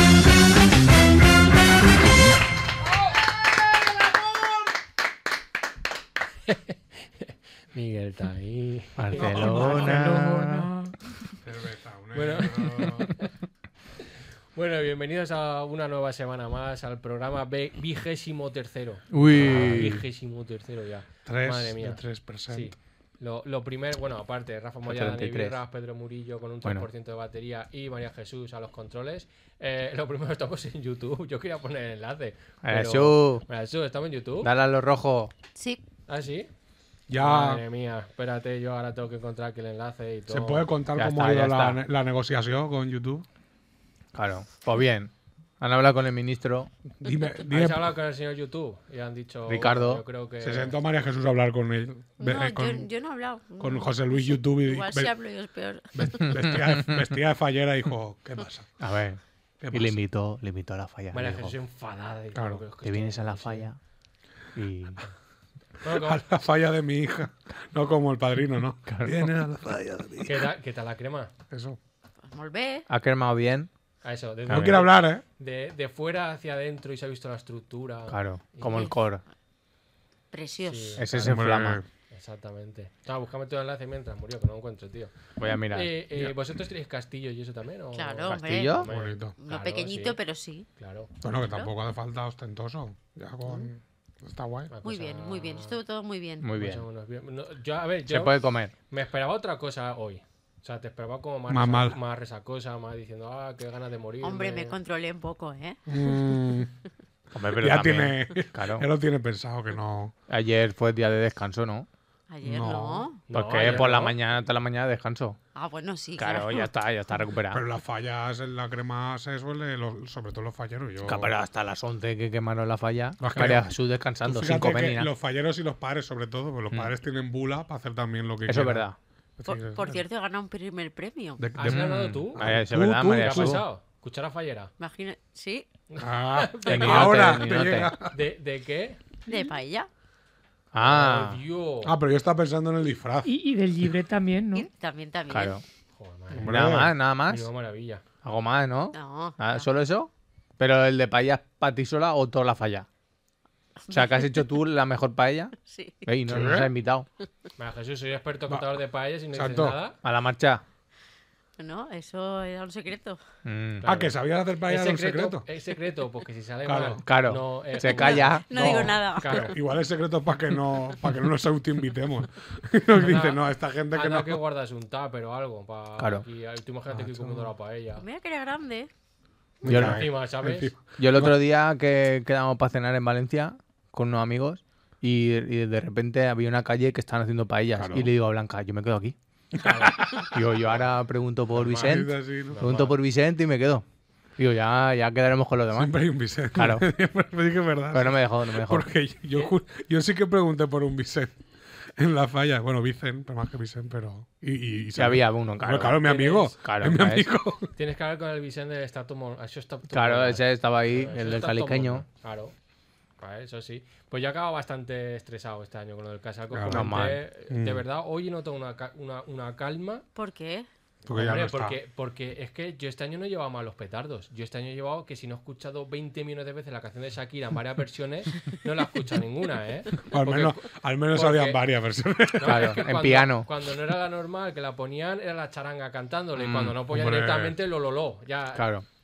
Miguel está ahí. Barcelona. Bueno. Bueno, bienvenidos a una nueva semana más al programa ve- vigésimo tercero. Ah, Uy. vigésimo tercero ya. Tres Madre mía. de tres Sí. percent. Lo, lo primero, bueno, aparte, Rafa Moyano, Dani 83. Birras, Pedro Murillo con un 3% Bueno. de batería y María Jesús a los controles. Eh, lo primero, estamos en YouTube. Yo quería poner el enlace. María pero- Jesús. María Jesús, estamos en YouTube. Dale a los rojos. Sí, ¿Ah, sí? Ya Madre mía, espérate, yo ahora tengo que encontrar que el enlace y todo. Ah. se puede contar Ya cómo está, ha ido ya la, está. ne- la negociación con YouTube. Claro. Pues bien. Han hablado con el ministro. Dime, dime- Habéis hablado con el señor YouTube y han dicho. Ricardo. Yo creo que. se sentó María Jesús a hablar con él. Ve- no, eh, yo, con, yo no he hablado. con No. José Luis YouTube y Igual ve- si hablo yo es peor. ve- vestida, de, vestida de fallera dijo, "Oh, ¿qué pasa? A ver. ¿Qué Y le pasa? invitó, le invitó a la falla. María Le dijo, Jesús enfadada. y Claro. todo, que es que Te vienes a esto- la falla. Y Bueno, A la falla de mi hija. No como el padrino, ¿no? Viene a la falla de mi hija. ¿qué, tal, qué tal la crema? Eso. Volver. ha cremado bien. A eso, desde- No quiero hablar, ¿eh? de, de fuera hacia adentro y se ha visto la estructura. Claro. Como el core. Precioso. Eh, Ese se Hombre. inflama. Exactamente. Ah, búscame todo el enlace mientras murió, que no lo encuentro, tío. Voy a mirar. Eh, eh, ¿Vosotros tenéis castillo y eso también? o- Claro, hombre. ¿Castillo? Hombre, Bonito. No claro, pequeñito, sí, pero sí. Claro. Bueno, que tampoco hace falta ostentoso. Ya Mm. con... Está guay. Una Muy cosa- bien, muy bien. Estuvo todo muy bien. Muy más o bien. menos bien. No, yo, a ver, Se yo puede comer. me esperaba otra cosa hoy. O sea, te esperaba como más, Más resa- mal. más resacosa, más diciendo, ah, qué ganas de morir. Hombre, me controlé un poco, ¿eh? Mm, Hombre, pero ya, también- tiene, Claro. ya lo tiene pensado que no. Ayer fue día de descanso, ¿no? Ayer No. no. Porque por la mañana, toda la mañana descanso. Ah, bueno, sí. Claro, ya está, ya está recuperado. Pero las fallas en la crema se suele, lo- sobre todo los falleros. Yo, Ca- Pero hasta las 11 que quemaron la falla, No, es que- María Jesús Tú descansando, sin fíjate comer que ni nada. los falleros y los padres, sobre todo, porque los padres tienen bula para hacer también lo que Mm. Eso es quieran. verdad. Es decir, eh, Por, por cierto, he ganado un primer premio. de- ¿Has de- ganado tú? Ah, Eso es Tú, verdad, tú, ¿Qué María ha tú. Jesús. pasado? ¿Cuchara fallera? Imagina, sí, Ah, Ni note, ahora ni te note. llega. ¿De, de qué? de paella. Ah, Ay, Dios. Ah, pero yo estaba pensando en el disfraz. Y, y del libret también, ¿no? Y También, también. claro. Joder, madre Hombre. Ah, Nada más, nada mía, más. menuda maravilla. Algo más, ¿no? No. Ah, no. ¿Solo eso? Pero el de paella patisola o toda la falla. O sea, que has hecho tú la mejor paella. Sí. Ey, no Sí. nos has invitado. María Jesús, soy experto contador de paellas y no dices Exacto. nada. A la marcha. No, eso era un secreto. Mm, Ah, que sabías hacer paella era un secreto. Es secreto, porque si sale Claro, mal. claro. no, eh, Se calla. No, no, digo nada. Claro. Igual el secreto es para que no, para que no nos autoinvitemos. Nos dice, no, esta gente que Anda no. Ah, que guardas un tupper o algo. Pa Claro. aquí. Ay, tú imagínate que comiendo la paella. Mira que era grande. Yo, no- Encima, ¿sabes? Encima. yo el otro día que quedamos para cenar en Valencia con unos amigos y, y de repente había una calle que estaban haciendo paellas. Claro. Y le digo a Blanca, yo me quedo aquí. Digo, yo ahora pregunto por Así, Vicente. así, ¿no? Pregunto por Vicente y me quedo. Digo, ya, ya quedaremos con los demás. Siempre hay un Vicente. Claro. Siempre me dije verdad. Pero no me dejó, no me dejó. Porque yo, ju- yo sí que pregunté por un Vicent en la falla. Bueno, Vicent, pero más que Vicent, pero. Y, y, y Si había uno, claro. Claro, claro, mi amigo. Claro, es mi claro, es- amigo. Tienes que hablar con el Vicente del Status Mon- eso está- Claro, Claro, ese estaba ahí, eso el del está caliqueño. tomo, Claro. Vale, eso sí. Pues yo acabo bastante estresado este año con lo del casaco. Claro. Mm. Comenté, Normal. eh, De verdad, hoy noto una, ca- una, una calma. ¿Por qué? Porque ya Hombre, no está. porque, porque es que yo este año no he llevado más los petardos. Yo este año he llevado que si no he escuchado 20 millones de veces la canción de Shakira en varias versiones, no la he escuchado ninguna, ¿eh? O Pues al Porque- menos, al menos porque- habían varias versiones. no, Claro, es que en cuando- piano. Cuando no era la normal, que la ponían, era la charanga cantándole. cuando no ponía Mm, hombre. directamente, lo lo lo. Ya, Claro.